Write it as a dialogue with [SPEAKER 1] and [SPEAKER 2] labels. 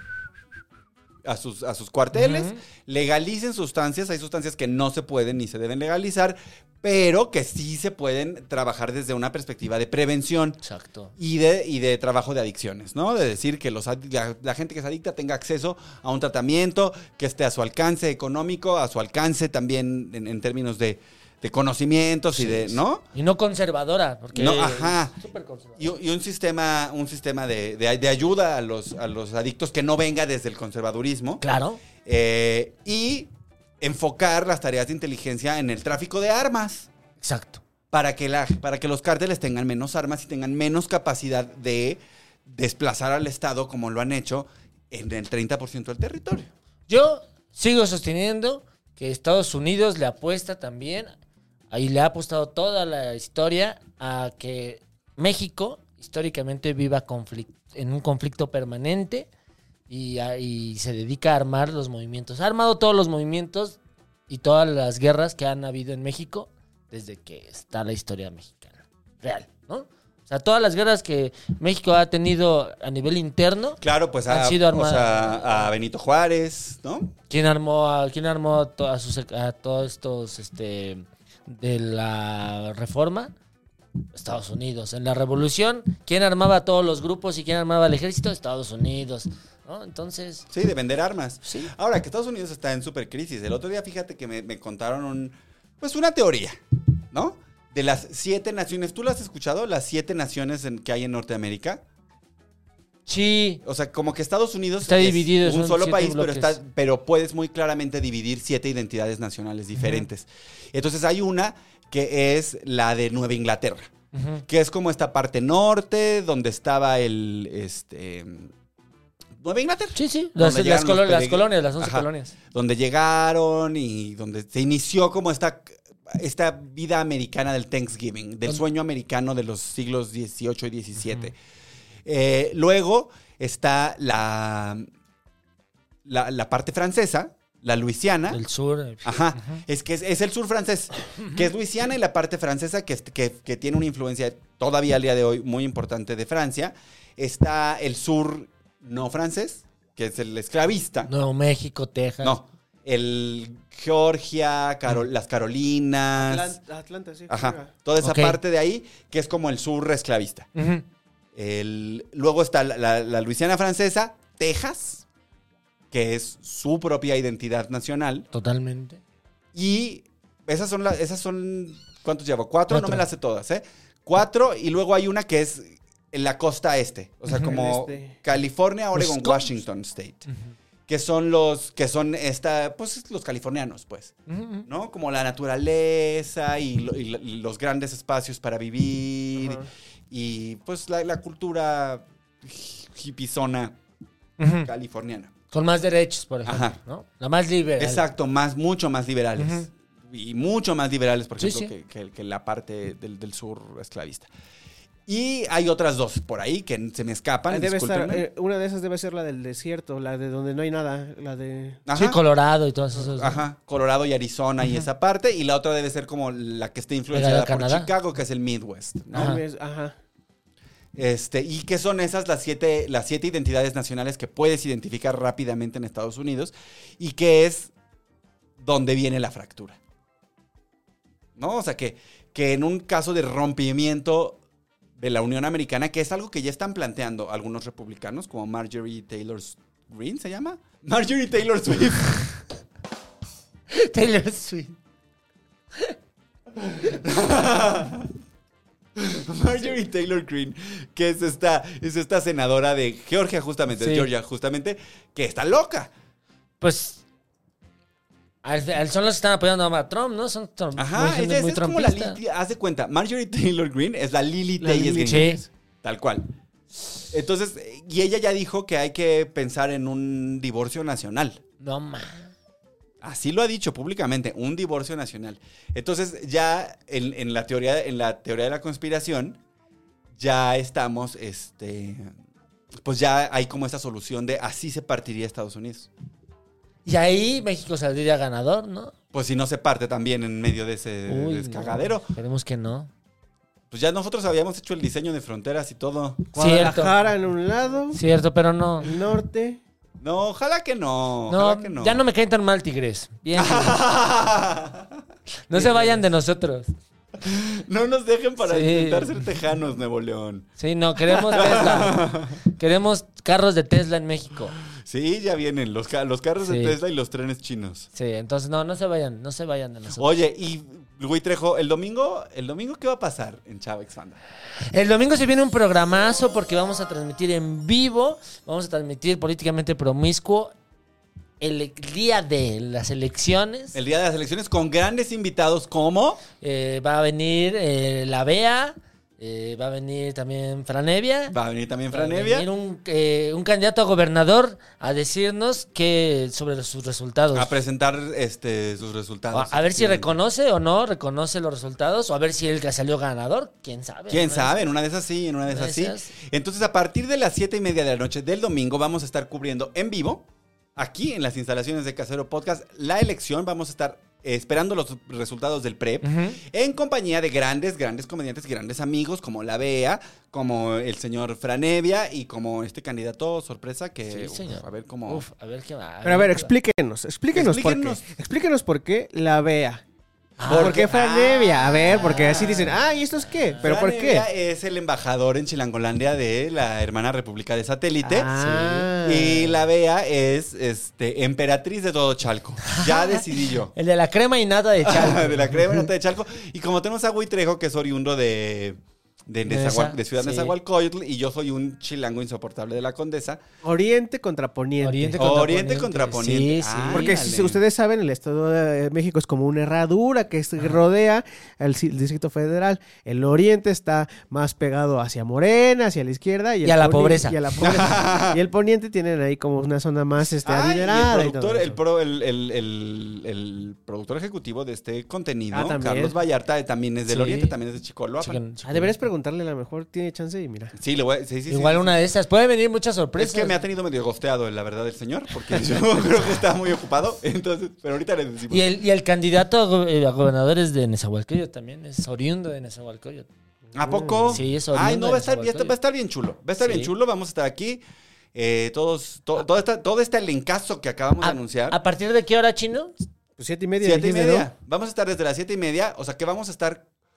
[SPEAKER 1] a sus, a sus cuarteles, legalicen sustancias, hay sustancias que no se pueden ni se deben legalizar, pero que sí se pueden trabajar desde una perspectiva de prevención
[SPEAKER 2] Exacto.
[SPEAKER 1] y de, y de trabajo de adicciones, ¿no? De decir que los, adi- la, la gente que es adicta tenga acceso a un tratamiento que esté a su alcance económico, a su alcance también en, en términos de, de conocimientos y de, ¿no?
[SPEAKER 2] Y no conservadora, porque
[SPEAKER 1] No, ajá.
[SPEAKER 2] Súper conservadora.
[SPEAKER 1] Y, y un sistema, un sistema de, de- de ayuda a los, a los adictos que no venga desde el conservadurismo.
[SPEAKER 2] Claro.
[SPEAKER 1] Eh, y enfocar las tareas de inteligencia en el tráfico de armas.
[SPEAKER 2] Exacto.
[SPEAKER 1] Para que, la, para que los cárteles tengan menos armas y tengan menos capacidad de desplazar al Estado como lo han hecho en el 30% del territorio.
[SPEAKER 2] Yo sigo sosteniendo que Estados Unidos le apuesta también y le ha apostado toda la historia a que México históricamente viva conflic- en un conflicto permanente y, a- y se dedica a armar los movimientos. Ha armado todos los movimientos y todas las guerras que han habido en México desde que está la historia mexicana. Real, ¿no? O sea, todas las guerras que México ha tenido a nivel interno,
[SPEAKER 1] Claro, pues
[SPEAKER 2] Han
[SPEAKER 1] a,
[SPEAKER 2] sido
[SPEAKER 1] o
[SPEAKER 2] armadas.
[SPEAKER 1] sea, a Benito Juárez, ¿no?
[SPEAKER 2] ¿quién armó a, quién armó a, to- a sus, a todos estos este, de la reforma? Estados Unidos. En la revolución, ¿quién armaba a todos los grupos y quién armaba el ejército? Estados Unidos. ¿no? Entonces,
[SPEAKER 1] Sí, de vender armas.
[SPEAKER 2] sí.
[SPEAKER 1] Ahora que Estados Unidos está en super crisis. El otro día, fíjate que me, me contaron un, pues una teoría, ¿no? De las siete naciones. ¿Tú las has escuchado? Las siete naciones en- que hay en Norteamérica.
[SPEAKER 2] Sí,
[SPEAKER 1] O sea, como que Estados Unidos
[SPEAKER 2] Está dividido,
[SPEAKER 1] es un
[SPEAKER 2] son
[SPEAKER 1] solo
[SPEAKER 2] siete
[SPEAKER 1] país, pero
[SPEAKER 2] bloques.
[SPEAKER 1] está, pero puedes muy claramente dividir siete identidades nacionales diferentes. Entonces hay una que es la de Nueva Inglaterra,
[SPEAKER 2] Ujú.
[SPEAKER 1] que es como esta parte norte donde estaba el este Nueva Inglaterra.
[SPEAKER 2] Sí, sí.
[SPEAKER 1] Donde
[SPEAKER 2] Las, las
[SPEAKER 1] llegaron
[SPEAKER 2] colo-
[SPEAKER 1] los
[SPEAKER 2] las
[SPEAKER 1] peregrinos.
[SPEAKER 2] colonias, las 11
[SPEAKER 1] Ajá.
[SPEAKER 2] colonias.
[SPEAKER 1] donde llegaron y donde se inició como esta, esta vida americana del Thanksgiving, del
[SPEAKER 2] Don-
[SPEAKER 1] sueño americano de los siglos XVIII y XVII. Eh, luego está la, la, la parte francesa, la Luisiana.
[SPEAKER 2] Del sur. eh,
[SPEAKER 1] Ajá, es que es, es el sur francés, que es Luisiana y la parte francesa que, es- que- que tiene una influencia todavía al día de hoy muy importante de Francia. Está el sur no francés, que es el esclavista.
[SPEAKER 2] Nuevo México, Texas.
[SPEAKER 1] No. El Georgia, Carol- las Carolinas.
[SPEAKER 3] Atlan- Atlanta, sí.
[SPEAKER 1] Ajá. Toda esa
[SPEAKER 2] Ok.
[SPEAKER 1] parte de ahí que es como el sur esclavista.
[SPEAKER 2] Ujú.
[SPEAKER 1] El, luego está la, la- la Luisiana francesa, Texas, que es su propia identidad nacional.
[SPEAKER 2] Totalmente.
[SPEAKER 1] Y esas son las. Esas son. ¿Cuántos llevo? Cuatro, no
[SPEAKER 2] Cuatro.
[SPEAKER 1] me las sé todas, ¿eh? Cuatro, y luego hay una que es en la costa este. O sea, como
[SPEAKER 3] El este.
[SPEAKER 1] California, Oregon,
[SPEAKER 2] Wisconsin.
[SPEAKER 1] Washington State. Que son los. Que son esta. Pues los californianos, pues.
[SPEAKER 2] Ujú, ujú.
[SPEAKER 1] ¿no? Como la naturaleza y, lo- y la- y los grandes espacios para vivir
[SPEAKER 3] Ajá.
[SPEAKER 1] y pues la, la cultura hi- hipizona
[SPEAKER 2] Ujú.
[SPEAKER 1] californiana.
[SPEAKER 2] Con más derechos, por ejemplo.
[SPEAKER 1] Ajá.
[SPEAKER 2] ¿no? La más liberal.
[SPEAKER 1] Exacto, más, mucho más liberales. Y mucho más liberales, por
[SPEAKER 2] Sí,
[SPEAKER 1] ejemplo, Que, que- que la parte del, del sur esclavista. Y hay otras dos por ahí que se me escapan.
[SPEAKER 3] Debe estar,
[SPEAKER 1] discúlpenme.
[SPEAKER 3] eh, una de esas debe ser la del desierto, la de donde no hay nada, la de...
[SPEAKER 1] Ajá.
[SPEAKER 2] Sí, Colorado y todas esas.
[SPEAKER 1] Ajá, Colorado y Arizona y esa parte. Y la otra debe ser como la que esté influenciada
[SPEAKER 2] Pegada a
[SPEAKER 1] por
[SPEAKER 2] Canadá.
[SPEAKER 1] Chicago, que es el Midwest. ¿no?
[SPEAKER 2] Ajá.
[SPEAKER 3] Ajá.
[SPEAKER 1] Este, y que son esas las siete, las siete identidades nacionales que puedes identificar rápidamente en Estados Unidos y que es donde viene la fractura. ¿No? O sea, que, que en un caso de rompimiento de la Unión Americana, que es algo que ya están planteando algunos republicanos, como Marjorie Taylor Green, ¿se llama? Marjorie Taylor Swift.
[SPEAKER 2] Taylor Swift.
[SPEAKER 1] Marjorie Taylor Green, que es esta, es esta senadora de Georgia, justamente, de
[SPEAKER 2] Sí.
[SPEAKER 1] Georgia, justamente, que está loca.
[SPEAKER 2] Pues. al- al- son los que están apoyando a Trump, ¿no? Son Trump,
[SPEAKER 1] Ajá,
[SPEAKER 2] muy,
[SPEAKER 1] esa-
[SPEAKER 2] gente
[SPEAKER 1] esa
[SPEAKER 2] Pues, muy
[SPEAKER 1] es como la
[SPEAKER 2] trumpista.
[SPEAKER 1] Lili, haz de cuenta, Marjorie Taylor Green es la Lily
[SPEAKER 3] La
[SPEAKER 1] Tellez
[SPEAKER 3] Lily
[SPEAKER 1] Green,
[SPEAKER 2] Sí.
[SPEAKER 1] tal cual. Entonces, eh, y ella ya dijo que hay que pensar en un divorcio nacional.
[SPEAKER 2] No más.
[SPEAKER 1] Así lo ha dicho públicamente, un divorcio nacional. Entonces, ya en, en la, teoría, en la teoría de la conspiración, ya estamos, este, pues ya hay como esta solución de así se partiría Estados Unidos.
[SPEAKER 2] Y ahí México saldría ganador, ¿no?
[SPEAKER 1] Pues si no se parte también en medio de ese
[SPEAKER 2] Uy, no.
[SPEAKER 1] Eh, descagadero.
[SPEAKER 2] Esperemos que no.
[SPEAKER 1] Pues ya nosotros habíamos hecho el diseño de fronteras y todo.
[SPEAKER 2] Cierto.
[SPEAKER 3] Guadalajara en un lado,
[SPEAKER 2] Cierto, pero no.
[SPEAKER 3] el norte.
[SPEAKER 1] No, ojalá que no.
[SPEAKER 2] No,
[SPEAKER 1] ojalá que no.
[SPEAKER 2] ya no me caen tan mal, Tigres. Bien. Tigres. no se vayan de nosotros.
[SPEAKER 1] No nos dejen para
[SPEAKER 2] Sí.
[SPEAKER 1] intentar ser tejanos, Nuevo León.
[SPEAKER 2] Sí, no, queremos Tesla. queremos carros de Tesla en México.
[SPEAKER 1] Sí, ya vienen los, ca- los carros
[SPEAKER 2] Sí.
[SPEAKER 1] de Tesla y los trenes chinos.
[SPEAKER 2] Sí, entonces no, no se vayan, no se vayan de nosotros.
[SPEAKER 1] Oye, y güey Trejo, el domingo, el domingo qué va a pasar en Chávez Banda?
[SPEAKER 2] El domingo se viene un programazo porque vamos a transmitir en vivo, vamos a transmitir políticamente promiscuo el día de las elecciones.
[SPEAKER 1] El día de las elecciones con grandes invitados como
[SPEAKER 2] Eh, va a venir eh, la BEA, Eh, va a venir también Franevia.
[SPEAKER 1] Va a venir también
[SPEAKER 2] Va a
[SPEAKER 1] Fran
[SPEAKER 2] venir
[SPEAKER 1] Evia.
[SPEAKER 2] un, eh, un candidato a gobernador a decirnos que sobre sus resultados.
[SPEAKER 1] A presentar este, sus resultados. Este,
[SPEAKER 2] A, a ver si reconoce o no reconoce los resultados, o a ver si el que salió ganador, quién sabe.
[SPEAKER 1] ¿Quién
[SPEAKER 2] ¿no?
[SPEAKER 1] sabe? En una de esas sí, en una de
[SPEAKER 2] Una
[SPEAKER 1] esas
[SPEAKER 2] de
[SPEAKER 1] sí.
[SPEAKER 2] esas.
[SPEAKER 1] Entonces, a partir de las siete y media de la noche del domingo, vamos a estar cubriendo en vivo, aquí en las instalaciones de Casero Podcast, la elección. Vamos a estar eh, esperando los resultados del PREP.
[SPEAKER 2] Ujú.
[SPEAKER 1] En compañía de grandes, grandes comediantes, grandes amigos como la Bea, como el señor Franevia y como este candidato sorpresa que
[SPEAKER 2] Sí, señor.
[SPEAKER 1] uf, a ver cómo
[SPEAKER 2] Uf, a ver qué va.
[SPEAKER 3] Pero a ver,
[SPEAKER 2] qué va.
[SPEAKER 3] explíquenos, explíquenos,
[SPEAKER 1] Explíquenos.
[SPEAKER 3] por qué. Explíquenos por qué la vea.
[SPEAKER 2] Ah,
[SPEAKER 3] ¿Por qué Fran
[SPEAKER 1] ah,
[SPEAKER 3] Evia? A ver, porque así dicen, ah, ¿y esto es qué? ¿Pero por qué?
[SPEAKER 1] Franevia es el embajador en Chilangolandia de la hermana República de Satélite.
[SPEAKER 3] Ah.
[SPEAKER 1] Y la Bea es este emperatriz de todo Chalco. Ya decidí yo.
[SPEAKER 2] El de la crema y nada de Chalco.
[SPEAKER 1] de la crema nata de Chalco. Y como tenemos a Gui Trejo, que es oriundo de, de,
[SPEAKER 2] De
[SPEAKER 1] Nezahual-
[SPEAKER 2] esa,
[SPEAKER 1] de Ciudad
[SPEAKER 2] sí.
[SPEAKER 1] Nezahualcóyotl, y yo soy un chilango insoportable de la condesa.
[SPEAKER 3] Oriente contra Poniente. Oh,
[SPEAKER 2] Oriente contra
[SPEAKER 1] Oriente
[SPEAKER 2] Poniente.
[SPEAKER 1] contra Poniente.
[SPEAKER 2] Sí, sí.
[SPEAKER 1] Ay,
[SPEAKER 3] Porque
[SPEAKER 1] dale.
[SPEAKER 3] si ustedes saben, el Estado de México es como una herradura que se rodea al ci- el Distrito Federal. El oriente está más pegado hacia Morena, hacia la izquierda. Y,
[SPEAKER 2] Y
[SPEAKER 3] el
[SPEAKER 2] a la
[SPEAKER 3] poni-
[SPEAKER 2] pobreza.
[SPEAKER 3] Y, a la pobreza. Y el poniente tienen ahí como una zona más este,
[SPEAKER 1] Ay, y
[SPEAKER 3] adinerada. y
[SPEAKER 1] el, productor,
[SPEAKER 3] todo
[SPEAKER 1] el,
[SPEAKER 3] eso.
[SPEAKER 1] pro- el- el- el- el productor ejecutivo de este contenido,
[SPEAKER 3] Ah, también.
[SPEAKER 1] Carlos Vallarta, eh, también es del
[SPEAKER 2] Sí.
[SPEAKER 1] Oriente, también es de Chicoloapan.
[SPEAKER 2] Chiquen- chiquen.
[SPEAKER 3] Ah, deberías preguntarle, a lo mejor tiene chance y mira.
[SPEAKER 1] Sí, le voy a- sí, sí, sí,
[SPEAKER 2] Igual
[SPEAKER 1] sí,
[SPEAKER 2] una de esas. Puede venir muchas
[SPEAKER 1] Es
[SPEAKER 2] sorpresas.
[SPEAKER 1] que me ha tenido medio gosteado, la verdad, el señor, porque yo creo que estaba muy ocupado. Entonces, pero ahorita le decimos.
[SPEAKER 2] y, el, y el candidato a, go- eh, a gobernador es de Nezahualcóyotl también. Es oriundo de Nezahualcóyotl.
[SPEAKER 1] ¿A poco?
[SPEAKER 2] Mm, Sí, es
[SPEAKER 1] Ay,
[SPEAKER 2] oriundo
[SPEAKER 1] no, va a,
[SPEAKER 2] de
[SPEAKER 1] estar, bien-
[SPEAKER 2] Nezahualcóyotl.
[SPEAKER 1] va a estar bien chulo. Va a estar bien
[SPEAKER 2] Sí.
[SPEAKER 1] chulo. Vamos a estar aquí. eh, todos, to- todo, esta, todo este elencazo que acabamos de anunciar.
[SPEAKER 2] ¿A partir de qué hora, Chino?
[SPEAKER 3] Pues siete y media.
[SPEAKER 1] siete y
[SPEAKER 3] dijiste, ¿no?
[SPEAKER 1] media. Vamos a estar desde las siete y media. O sea que vamos a estar